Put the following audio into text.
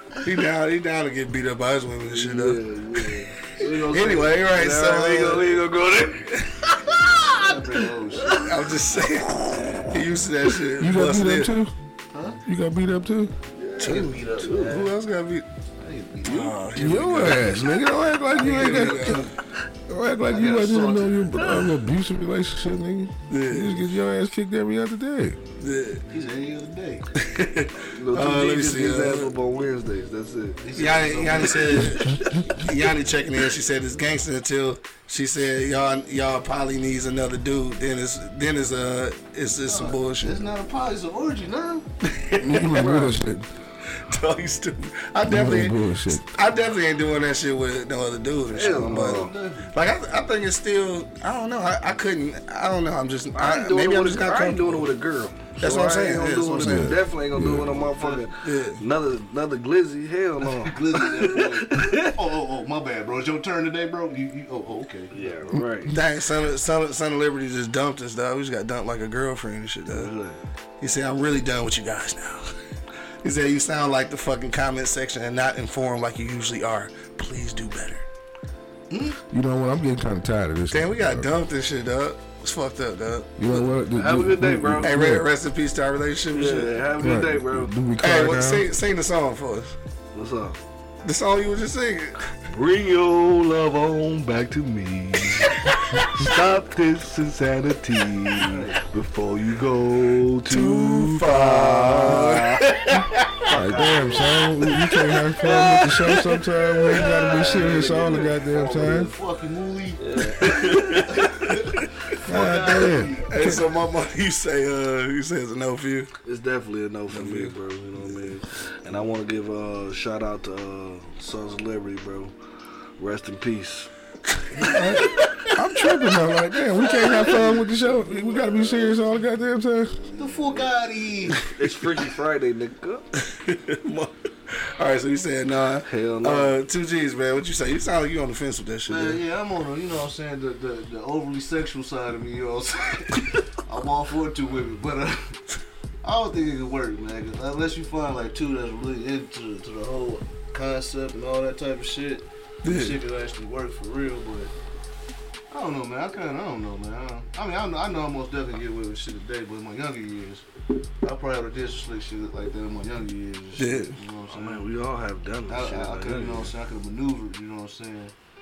He down, he down to get beat up by his women and shit. though. yeah, yeah. We gonna- Anyway, right, Nah, so we gonna, uh, we gonna go there. I'm just saying. He used to that shit. You got Busted beat in. up too? You got beat up too? Who who else got beat? Oh, here we go. Your ass, nigga. Don't act like you ain't got. Don't act like you wasn't in no an uh, abusive relationship, nigga. You just get your ass kicked every other day. Yeah. He's any other day. No, two Uh, let me niggas see, his uh, ass up on Wednesdays. That's it. Yanni, Yanni said, Yanni checking in. She said it's gangster until she said y'all y'all probably needs another dude. Then it's then it's uh it's just some bullshit. It's not a pie, it's an orgy now. You like bullshit. Dog, you stupid. I Definitely definitely bullshit. I definitely ain't doing that shit with no other dude and shit. Hell But no. like I, I think it's still I don't know I, I couldn't I don't know I'm just I I, ain't doing maybe it I'm with just a, not I ain't comfortable. doing it with a girl. That's what I'm I saying. Yeah, ain't that's gonna what do I'm it saying. with a, definitely ain't gonna do it with a motherfucker. Yeah. Another another glizzy. Hell no. Glizzy. oh, oh, oh, my bad, bro. It's your turn today, bro. You, you, oh, oh, okay. yeah, right. Dang, son of, son, of, son of Liberty just dumped us, dog. We just got dumped like a girlfriend and shit, dog. He said, I'm really done with you guys now. He said, You sound like the fucking comment section and not informed like you usually are. Please do better. You know what? I'm getting kind of tired of this. Damn, we got dog. dumped and shit, dog. It's fucked up, dog. You know what? Have a good day, bro. Hey, re- rest in peace to our relationship Yeah, and shit. have a good day, bro. Do we Hey, call what, down? sing, sing the song for us. What's up? The song you was just singing. Bring your love on back to me. Stop this insanity before you go too far. Like, damn, son, we we can't have fun with the show sometimes. We ain't gotta be serious all the goddamn time. Fucking Wooly. God damn. Hey, so my mom, you say, uh, you say it's a no for you. It's definitely a no for me, bro. You know what I mean? And I want to give a uh, shout out to uh, Sons of Liberty, bro. Rest in peace. I'm tripping now. Like, damn, we can't have fun with the show. We gotta be serious all the goddamn time. The fuck out of here. It's Freaky Friday, nigga. All right, so you said nah. Hell no. Uh, two G's, man. What you say? You sound like you on the fence with that shit. Man, Man. yeah, I'm on the, you know what I'm saying, the, the, the overly sexual side of me, you know what I'm saying? I'm all for two women, but uh, I don't think it could work, man, 'cause unless you find like two that's really into to the whole concept and all that type of shit, Yeah. this shit could actually work for real, but I don't know, man. I kind of, I don't know, man. I, don't- I mean, I know, I know I most definitely get away with shit today, but in my younger years, I probably would have did some slick shit like that in my younger years. and shit, Yeah. You know what Oh, I'm saying? man, we all have done I, that shit. I, I man. could, you know what I'm saying? I could have maneuvered, you know what I'm saying?